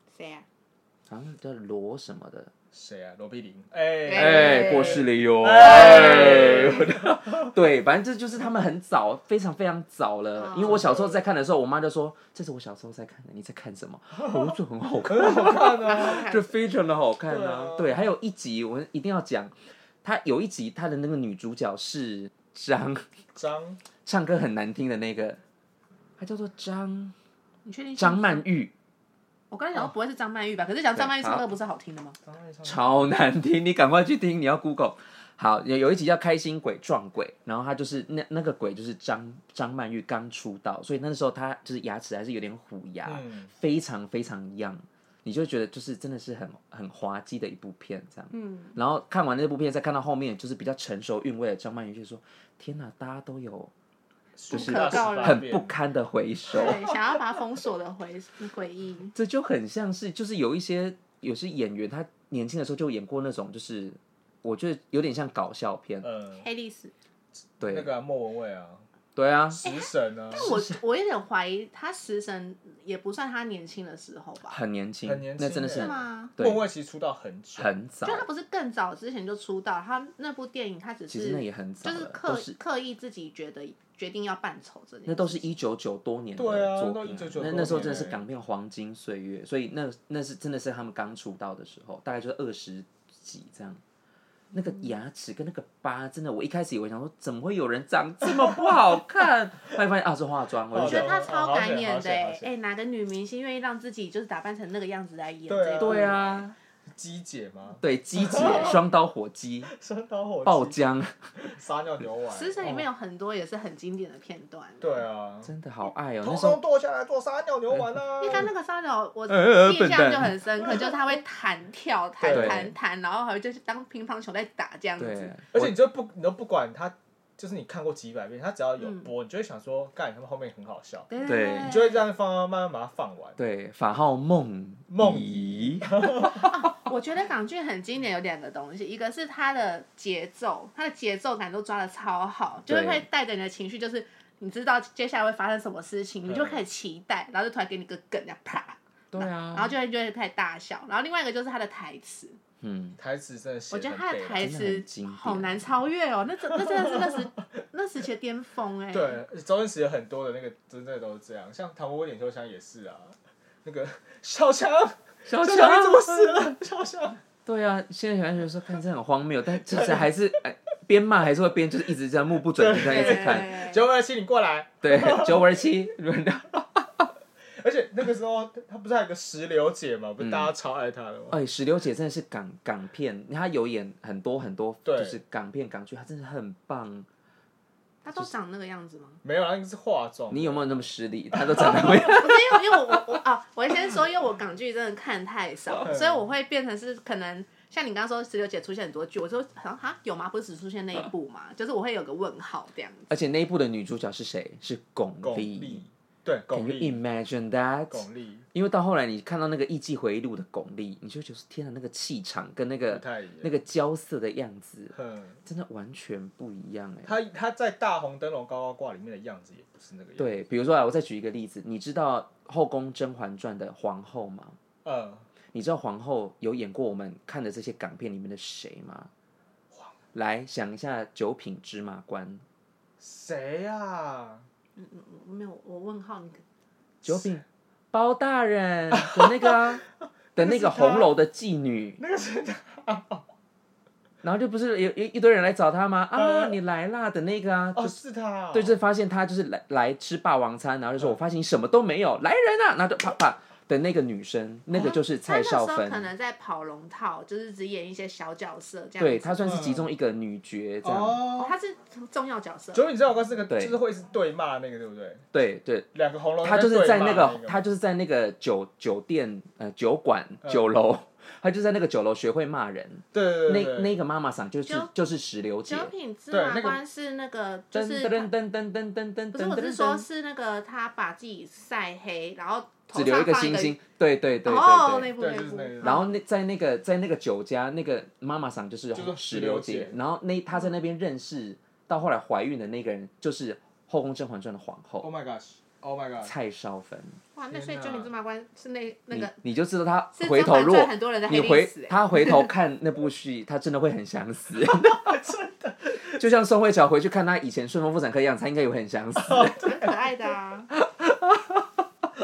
谁啊呀？好像叫罗什么的，谁啊？罗碧玲，哎，哎哎，过世了哟。哎对，反正这就是他们很早，非常非常早了哦。因为我小时候在看的时候，我妈就说：“这是我小时候在看的，你在看什 么？”我就觉得很好看，很好 看啊，就非常的好看对啊啊。对，还有一集我一定要讲，她有一集她的那个女主角是张，张唱歌很难听的那个，她叫做张你确定？张，曼哦玉，我刚才想说不会是张曼玉吧？可是讲张曼玉唱歌不是好听的吗？张爱上， 超难听，你赶快去听，你要 Google。好，有有一集叫《开心鬼撞鬼》，然后他就是那那个鬼就是张张曼玉刚出道，所以那时候她就是牙齿还是有点虎牙，啊嗯非常非常样，你就觉得就是真的是很很滑稽的一部片这样。嗯，然后看完那部片，再看到后面就是比较成熟韵味的张曼玉，就说：“天哪，大家都有就是不可告人很不，堪的回首。”对，想要把它封锁的回回忆。这就很像是，就是有一些有些演员，他年轻的时候就演过那种，就是我觉得有点像搞笑片，嗯，黑历史，对、那个啊莫文蔚啊，对啊，食神啊，但我我有点怀疑，他食神也不算他年轻的时候吧？很年轻，很年轻那真的欸是是吗？莫文对蔚其实出道很久，很早就，他不是更早之前就出道，他那部电影他只其是实那也很早就了，是都刻是刻意自己觉得决定要扮丑这件事情，那都是一九九多年的对啊作都品1990那多那时候年真的是欸港片黄金岁月，所以那那是真的是他们刚出道的时候，大概就是二十几这样。那嗯个牙齿跟那个疤，真的，我一开始以为想说，怎么会有人长这么不好看？ 后来发现啊，是化妆，我就我觉得觉得他超感好人的险好哎、险哎哪个女明星愿意让自己就是打扮成那个样子来演对啊这一部？对啊，鸡姐吗？对， 鸡姐、双刀火 鸡、三刀火爆鸡浆，撒尿牛丸，食神里面哦有很多也是很经典的片段。对啊， 真的好爱哦。那通时候通剁下来做撒尿牛丸啊，因为他那个沙雕，我呃印笨象蛋就很深刻，就是他会弹跳、弹对弹弹，然后还会就是当乒乓球在打这样对子。，而且我你就不，你都不管他，就是你看过几百遍，他只要有嗯播，你就会想说，干他们后面很好笑，对对你就会这样放，慢慢把它放完。对法号梦梦怡，我觉得港剧很经典有两个东西，一个是它的节奏，它的节奏感都抓的超好，就是对会带着你的情绪，就是你知道接下来会发生什么事情，你就嗯开始期待，然后就突然给你个梗，这样啪，对然后啊，就会就会开始大笑。然后另外一个就是他的台词，嗯， 台词真的写我得觉得很他的背台真的词很经典好难超越哦，那真那真的是那时那时期的巅峰 哎、对，而且周星驰有很多的那个真的都是这样，像《唐伯虎点秋香》也是啊，那个小强， 小 小强你怎么死了？小强，对啊，现在小孩觉得说看这很荒谬，但其实还是哎边骂还是会边就是一直这样目不转睛这样一直看。九二七，你过来。对，九五 二七轮到，而且那个时候，他不是还有个石榴姐嘛？不是嗯大家超爱她的吗？哎，石榴姐真的是港港片，她有演很多很多，对就是港片港剧，她真的很棒。他都长那个样子吗？没有啊，那个是化妆。你有没有那么失 礼？她都长得会， 不是因为因为我我我啊，我先说，因为我港剧真的看太少，嗯所以我会变成是可能像你刚刚说石榴姐出现很多剧，我说好像哈有吗？不是只出现那一部吗？就是我会有个问号这样子。而且那一部的女主角是谁？是巩巩俐俐。，对， Can 巩 you 俐， imagine that？巩俐因为到后来你看到那个《艺伎回忆录》的巩俐，你就觉得天哪，啊那个气场跟那不个太一样。那个娇涩的样子，嗯，真的完全不一样哎。她她在《大红灯笼高高挂》里面的样子也不是那个样。，对，比如说啊，我再举一个例子，你知道《后宫甄嬛传》的皇后吗？嗯，你知道皇后有演过我们看的这些港片里面的谁吗？来想一下九品芝麻官，谁呀？我没有，我问号你。九品包大人的那个 啊、的那个红楼的妓女，那个是她然后就不是有有一堆人来找他吗？啊，嗯你来啦的那个啊，哦，就是她哦。对，就是发现他就是来来吃霸王餐，然后就说我发现你什么都没有，来人啊，然后就啪啪的那个女生，那个就是他蔡那时少候芬可，能在跑龙套，就是只演一些小角色这样子。对她算是其中一个女角这样，哦哦，他是重要角色。九品芝麻官是个，就对是会一直对骂那个，对不对？对对，两个红楼，她就是哦那在那边对骂个她就是在那个酒酒店呃酒馆嗯酒楼，她就在那个酒楼学会骂人，对对对那对对，那个妈妈桑就是九就是石榴姐九，品芝对麻那个官是那个，就噔是噔噔噔噔噔噔，不是，我是说，是那个他把自己晒黑，然后头只留一上个放一星星，对对对对哦，对那。部对那就是部那个，然后那在那个在那个酒家，那个妈妈桑就是就是石石榴榴姐姐，然后那她在那边认识，到后来怀孕的那个人就是《后宫甄嬛传》的皇后 Oh my gosh，Oh my gosh，蔡少芬，哇，那所以天哪九品芝麻官是那那你个你就知道她是回甄嬛头如传果很多人的黑你历回 史欸，她回头看那部戏，她真的会很想死， 真的，就像宋慧乔回去看她以前顺风妇产科的样子，她应该也会很想死。很可爱的啊。